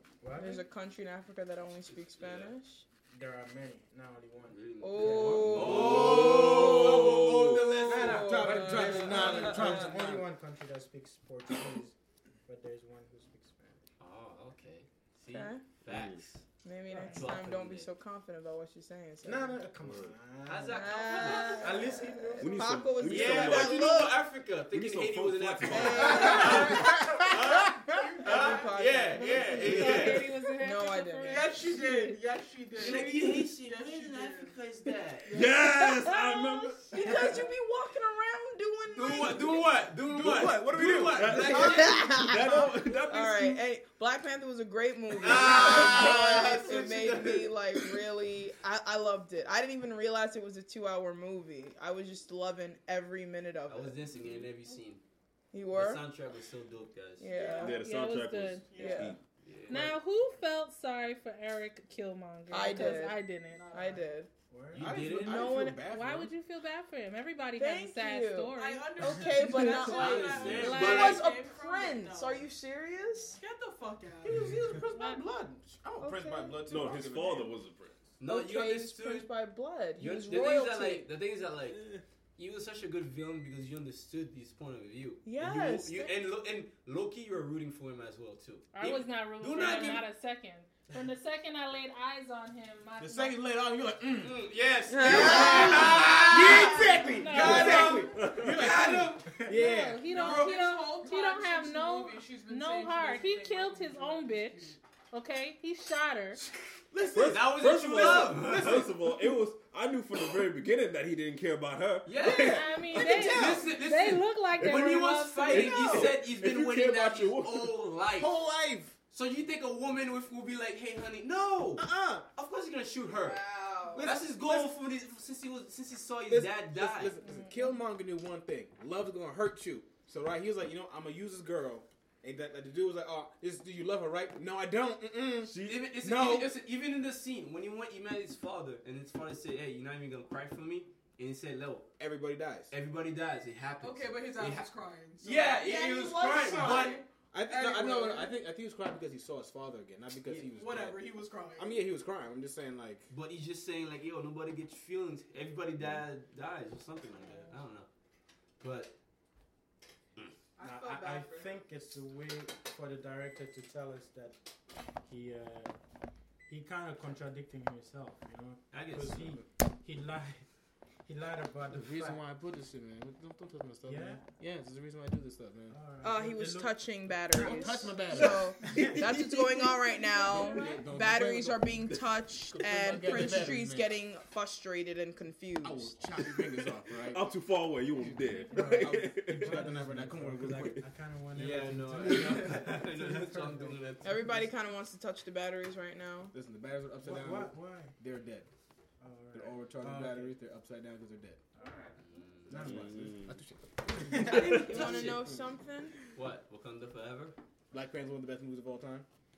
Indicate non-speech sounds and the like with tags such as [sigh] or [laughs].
What? There's a country in Africa that only speaks Yeah. Spanish. There are many, not only one. Really? Oh, Oh. the list. Man, I'm dropping, Uh, dropping, There's, nah, only- I'm dropping, there's nah. only one country that speaks Portuguese, but there's one who speaks Spanish. Oh, okay. See, Okay. facts. Maybe next Right. time, don't be so confident about what you're saying. So. No, no, come on. How's that Ah. confident? At least he knows. We need Paco some. was we need giving Yeah, some that what like, you look. know about Africa? we need Thinking some Haiti fun was in facts. Africa. [laughs] Huh? Every Yeah, podcast. yeah, You thought yeah. Haiti was in No, Africa I for didn't. real? Yes, she did. Yes, she did. Nigga, you Haitian. Yes, Where she in did. Africa is that? Yes, Oh, I remember. Because you be walking around doing Doing like- what? Doing what? Doing Do what? what? What do we Doing do? What? That- Black shit? [laughs] That don't. That All right, hey, Black Panther was a great movie. Ah, It was- it that's what made you me did. like really, I, I loved it. I didn't even realize it was a two-hour movie. I was just loving every minute of I was it. dancing in every scene. You The were, soundtrack was so dope, guys. yeah. Yeah, the Yeah, it was soundtrack was. good. Yeah. Yeah. Now, who felt sorry for Eric Killmonger? I Because did. I didn't. I did. Word? You I did feel- it? I No feel one- bad for Why him. would you feel bad for him? Everybody has a Thank sad you. story. I understand. Okay, but not That's where like I'm Understand, he at. but- was Where I a came from, prince. though. Are you serious? Get the fuck out. He was, he was oppressed by Okay. blood. I'm oppressed by blood too. No, I don't his give a father damn. was a prince. No, you okay, he's understood. prince by blood. He You, was the things that royalty. like the things that like [laughs] you was such a good villain because you understood his point of view. Yes. And, you, you, and, Lo, and Loki, you were rooting for him as well too. I was not rooting Do for not him, give- not a second. From the second I laid eyes on him, my The second you laid on, you're like, mm. [laughs] Mm, yes. yeah, exactly. No. Got him. You're You're like, mm. like, got him. No, Yeah. he No, don't. He this don't. whole he don't time have since no- the movie, she's been no saying she heart. doesn't He think killed Michael his Jordan own is bitch. cute. Okay, he [laughs] shot her. Listen, that was First a of true all, love. [laughs] first of all, it was. I knew from the very beginning that he didn't care about her. [laughs] Yeah. I mean, I they, can tell. Listen, listen. they look like they when were he in was love fighting, together. he No. said he's If been you winning care that about his your woman- whole life. Whole life. So you think a woman with will be like, "Hey, honey, no, Uh-uh. of course you're gonna shoot her." Wow. Listen, That's his goal listen. from this, since he was since he saw his Listen, dad listen, die. Listen, listen, Killmonger knew one thing: love's gonna hurt you. So right, he was like, you know, I'm gonna use this girl, and that, that the dude was like, oh, this, do you love her? Right? No, I don't. Mm-mm. She, Even, it's, No. even, it's- even in the scene when he went, he met his father, and his father said, "Hey, you're not even gonna cry for me." And he said, "No, Everybody dies. everybody dies. It happens." Okay, but his He eyes ha- was crying. so- Yeah, he- he was crying, I, th- no, I know. Everybody. I think I think he was crying because he saw his father again, not because he was whatever. dead. He was crying. I mean, yeah, he was crying. I'm just saying, like, Mm. But he's just saying like, "Yo, nobody gets feelings. Everybody dies, dies or something like that." I don't know. But I Now, felt I, I bad for him. think it's a way for the director to tell us that he uh, he kind of contradicting himself, you know, I guess because he he lied he lied about the, The reason fact. why I put this shit, man. Don't, don't touch my stuff, Yeah? man. Yeah, it's the reason why I do this stuff, man. Alright, Uh, he it- was it look- touching batteries. Don't touch my battery. So that's what's going on right now. Don't- don't- don't- Batteries are don't- being touched, and Get the Prince batteries, Street's man. getting frustrated and I will confused. chop your fingers off, [laughs] right? I'm too far away. You won't dead. You [laughs] got the number now. Come on, Because real I, quick. I kind of want yeah, everything no, to I be- know. I know [laughs] that's what I'm doing that to. Everybody kind of wants to touch the batteries [laughs] right now. Listen, the batteries are upside Why? down. why- Why? They're dead. Alright. They're all recharging Oh, okay. batteries. They're upside down because they're dead. That's why. Mm. I do shit. You want to know Shit. something? What? Wakanda Forever? Black Panther's one of the best movies of all time.